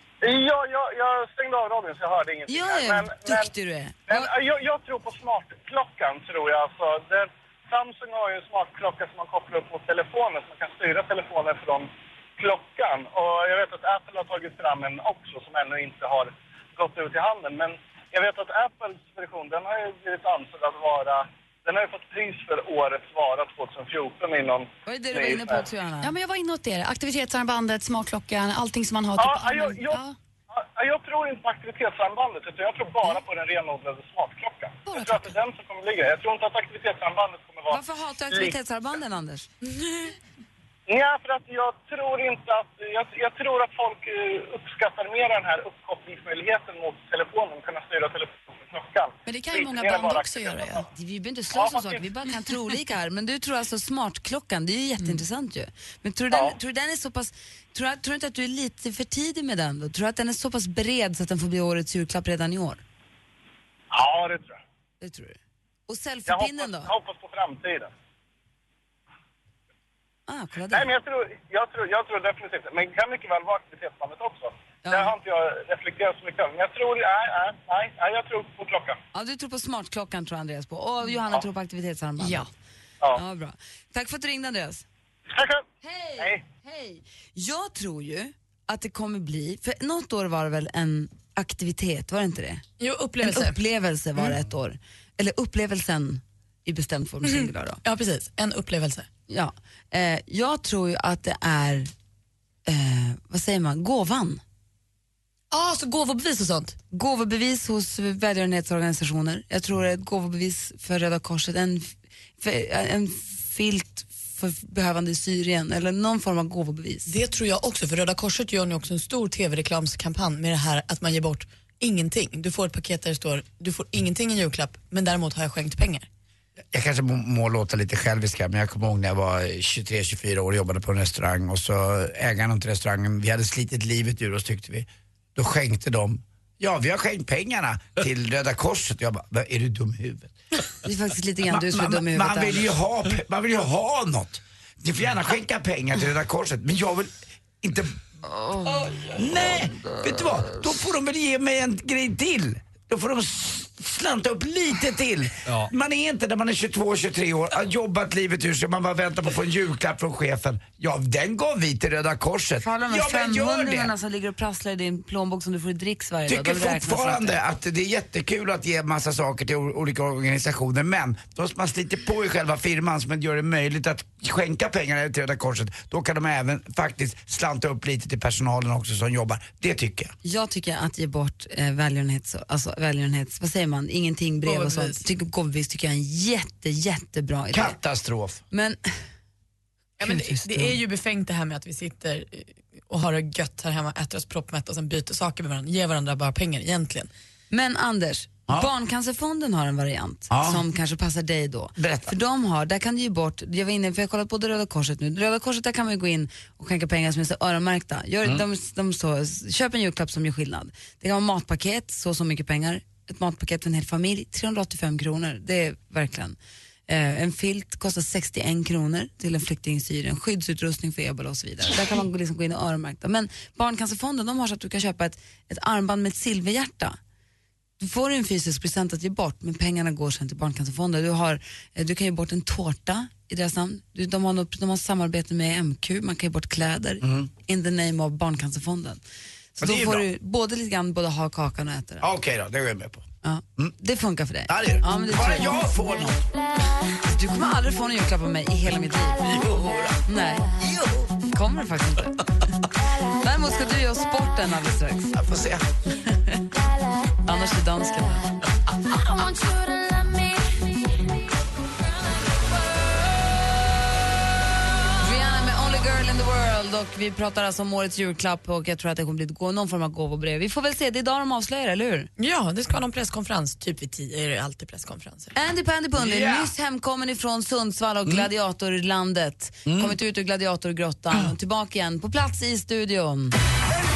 Ja, jag, jag stängde av radion så jag hörde ingenting. Ja, här. ja, duktig du är. Men, eh, jag, jag tror på smartklockan, tror jag. Alltså, den, Samsung har ju en smartklocka som man kopplar upp mot telefonen, så man kan styra telefonen från klockan. Och jag vet att Apple har tagit fram en också som ännu inte har gått ut i handeln. Men jag vet att Apples version, den har ju blivit ansedd att vara... Den har ju fått pris för årets vara 2014 inom... Vad är det du var inne på också, Johanna? Ja, men jag var inne åt det. Aktivitetsarmbandet, smartklockan, allting som man har. Typ, Ja, jag, jag, ja, jag tror inte på aktivitetsarmbandet, utan jag tror bara på den renodlade smartklockan. Jag tror att det är den som kommer ligga. Jag tror inte att aktivitetsarmbandet kommer vara... Varför hatar du aktivitetsarmbanden Anders? Ja, för att jag tror inte att... Jag, jag tror att folk eh, uppskattar mer den här uppkopplingsmöjligheten mot telefonen, kunna styra telefonen med klockan. Men det kan ju Lite många mer band bara också göra, aktivitetsarmband. Vi behöver inte slå oss om saker, vi bara kan tro olika här. Men du tror alltså smartklockan, det är ju Mm. jätteintressant ju. Men tror du den, tror du den är så pass, tror, du- tror du inte att du är lite för tidig med den då? Tror du att den är så pass bred så att den får bli årets julklapp redan i år? Ja, det tror jag. Det tror du? Och selfiepinnen jag då? hoppas, Jag hoppas på framtiden. Ah, kolla Nej, men jag tror, jag tror, jag tror definitivt Men det kan mycket väl vara aktivitetsbandet också. Det har inte jag reflekterat så mycket över. Men jag tror, nej, nej, nej, nej, jag tror på klockan. Ja, du tror på smartklockan tror Andreas på. Och Johanna tror på aktivitetsarmbandet. Ja. Ja. bra. Tack för att du ringde Andreas. Hej! Hej! Jag tror ju att det kommer bli, för något år var det väl en aktivitet, var det inte det? Jo, upplevelse. En upplevelse var det Mm. ett år. Eller upplevelsen i bestämd form Mm-hmm. singular då. Ja, precis. En upplevelse. Ja. Eh, jag tror ju att det är, eh, vad säger man, gåvan. Ja, så gåvobevis och sånt? Gåvobevis hos välgörenhetsorganisationer. Jag tror ett gåvobevis för Röda Korset, en, f- för, eh, en filt för behövande i Syrien eller någon form av gåvobevis. Det tror jag också, för Röda Korset gör nu också en stor tv-reklamskampanj med det här att man ger bort ingenting. Du får ett paket där det står du får ingenting i julklapp, men däremot har jag skänkt pengar. Jag kanske må, må låta lite självisk här, men jag kommer ihåg när jag var 23-24 år och jobbade på en restaurang och så ägaren till restaurangen, vi hade slitit livet ur oss tyckte vi. Då skänkte de, ja vi har skänkt pengarna till Röda Korset. Jag bara, "Vad, är du dum i huvudet? Det är faktiskt lite grann du som är Man- dum i man- huvudet. Man vill, ju Anders. ha, pe- man vill ju ha något. Ni får gärna skänka pengar till Röda Korset, men jag vill inte... Nej, vet du vad? Då får de väl ge mig en grej till. Då får de s- slanta upp lite till. Ja. Man är inte när man är 22-23 år, har jobbat livet ur sig, man bara väntar på att få en julklapp från chefen. Ja, den gav vi till Röda Korset. Alla de Ja, men gör det! femhundringarna som ligger och prasslar i din plånbok som du får i dricks varje tycker dag. de räknas inte. fortfarande att det är jättekul att ge massa saker till o- olika organisationer men då man sliter på i själva firman som gör det möjligt att skänka pengarna till Röda Korset då kan de även faktiskt slanta upp lite till personalen också som jobbar. Det tycker jag. Jag tycker att ge bort eh, välgörenhets, alltså välgörenhets, vad säger man, ingenting brev och sånt. Tycker, gåvobevis tycker jag är en jätte, jättebra idé. Katastrof. Men Ja, men det, det är ju befängt det här med att vi sitter eh, och har det gött här hemma, äter oss proppmätta och sen byter saker med varandra, ger varandra bara pengar egentligen. Men Anders, Barncancerfonden har en variant Ja. som kanske passar dig då. För de har, där kan du ju bort, jag var inne, för jag har kollat på det Röda Korset nu, Röda Korset där kan man ju gå in och skänka pengar som är så öronmärkta. Gör, Mm. de, de så, köp en julklapp som gör skillnad. Det kan vara matpaket, så och så mycket pengar, ett matpaket för en hel familj, 385 kronor, det är verkligen. Eh, en filt kostar 61 kronor till en flykting i Syrien, skyddsutrustning för ebola och så vidare. Där kan man gå- liksom gå in och öronmärka. Men Barncancerfonden de har så att du kan köpa ett, ett armband med ett silverhjärta. Du får en fysisk present att ge bort men pengarna går sen till Barncancerfonden. Du, har, eh, du kan ge bort en tårta i deras namn. Du, de, har något, de har samarbete med MQ, man kan ge bort kläder Mm. in the name of Barncancerfonden. Så Ja, då det är ju får bra. du både lite grann både ha kakan och äta den. Ja, Okej då, det går jag med på. Ja. Det funkar för dig? Ja, det är det. Ja, men det Bara tror jag. jag får något. Du kommer aldrig få en julklapp av mig i hela mitt liv. Nej. Jo. kommer du faktiskt inte. Däremot ska du göra sporten alldeles strax. Jag får se. Annars är dansken här. Rihanna med Only Girl in the World och vi pratar alltså om årets julklapp och jag tror att det kommer bli ett gå- någon form av gåvobrev. Vi får väl se, det är idag de avslöjar eller hur? Ja, det ska vara någon presskonferens, typ vid tio är det alltid presskonferenser. Andy Pandy Pundy, Yeah. nyss hemkommen ifrån Sundsvall och gladiatorlandet. Kommit ut ur gladiatorgrottan och tillbaka igen på plats i studion.